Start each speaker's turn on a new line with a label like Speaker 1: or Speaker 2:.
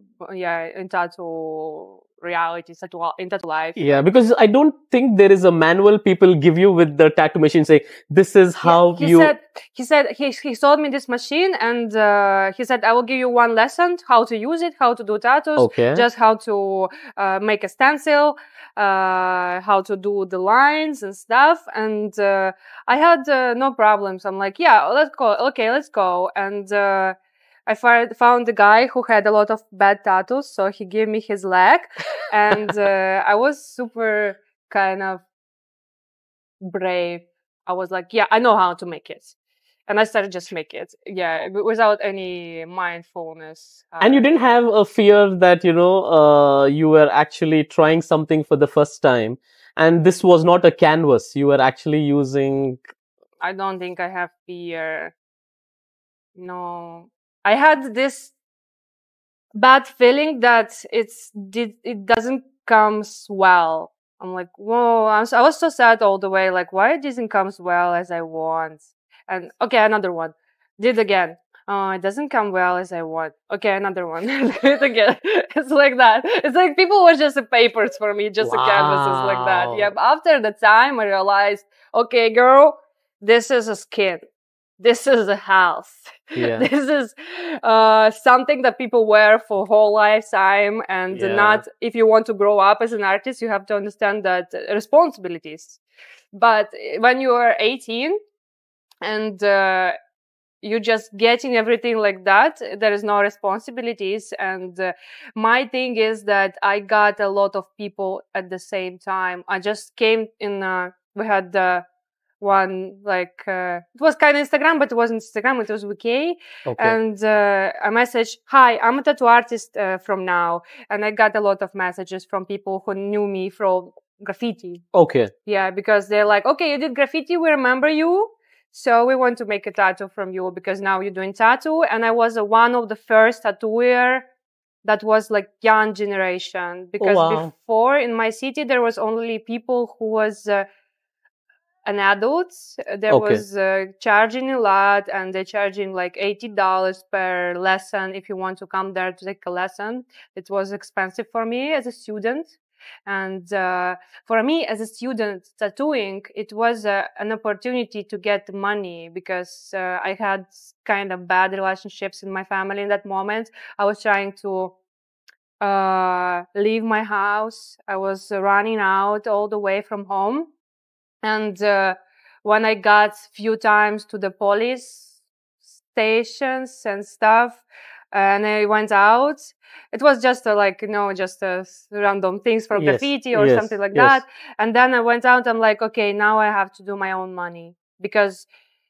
Speaker 1: yeah in tattoo reality tattoo in tattoo life
Speaker 2: yeah because i don't think there is a manual people give you with the tattoo machine say this is
Speaker 1: Yeah,
Speaker 2: how
Speaker 1: he
Speaker 2: you
Speaker 1: said he said he he sold me this machine and uh, he said I will give you one lesson how to use it, how to do tattoos,
Speaker 2: okay
Speaker 1: just how to uh, make a stencil, uh, how to do the lines and stuff. And uh, I had uh, no problems. I'm like, yeah, let's go. Okay, let's go. And uh, I found a guy who had a lot of bad tattoos, so he gave me his leg, and uh, I was super kind of brave. I was like, yeah, I know how to make it. And I started just make it, yeah, without any mindfulness.
Speaker 2: and you
Speaker 1: uh,
Speaker 2: didn't have a fear that you know uh, you were actually trying something for the first time and this was not a canvas you were actually using
Speaker 1: I don't think I have fear. No, I had this bad feeling that it's did it doesn't comes well. I'm like, whoa! I'm so, I was so sad all the way. Like, why it doesn't comes well as I want? And okay, another one. Did again. Oh, it doesn't come well as I want. Okay, another one. It again. It's like that. It's like people were just the papers for me, just the canvases like that. Yeah. But after the time, I realized, okay, girl, this is a skin. This is a house.
Speaker 2: Yeah.
Speaker 1: This is uh, something that people wear for whole lifetime, and
Speaker 2: Yeah.
Speaker 1: not if you want to grow up as an artist, you have to understand that uh, responsibilities. But uh, when you are 18 and uh, you just getting everything like that, there is no responsibilities. And uh, my thing is that I got a lot of people at the same time. I just came in. Uh, we had the one like uh, it was kind of Instagram, but it wasn't Instagram. It was VK,
Speaker 2: okay
Speaker 1: and uh, I messaged, "Hi, I'm a tattoo artist uh, from now," and I got a lot of messages from people who knew me from graffiti.
Speaker 2: okay
Speaker 1: Yeah, because they're like, "Okay, you did graffiti. We remember you." So we want to make a tattoo from you because now you're doing tattoo, and I was one of the first tattooer that was like young generation because
Speaker 2: wow.
Speaker 1: before in my city there was only people who was uh, an adult Uh, there
Speaker 2: Okay.
Speaker 1: was uh, charging a lot and they're charging like $80 per lesson if you want to come there to take a lesson. It was expensive for me as a student and uh, for me as a student tattooing it was uh, an opportunity to get money because uh, i had kind of bad relationships in my family in that moment. I was trying to uh, leave my house. I was running out all the way from home and uh, when i got few times to the police stations and stuff and i went out it was just a, like you know just a s- random things for
Speaker 2: Yes,
Speaker 1: graffiti or
Speaker 2: yes,
Speaker 1: something like
Speaker 2: yes.
Speaker 1: that. And then i went out i'm like okay now i have to do my own money. Because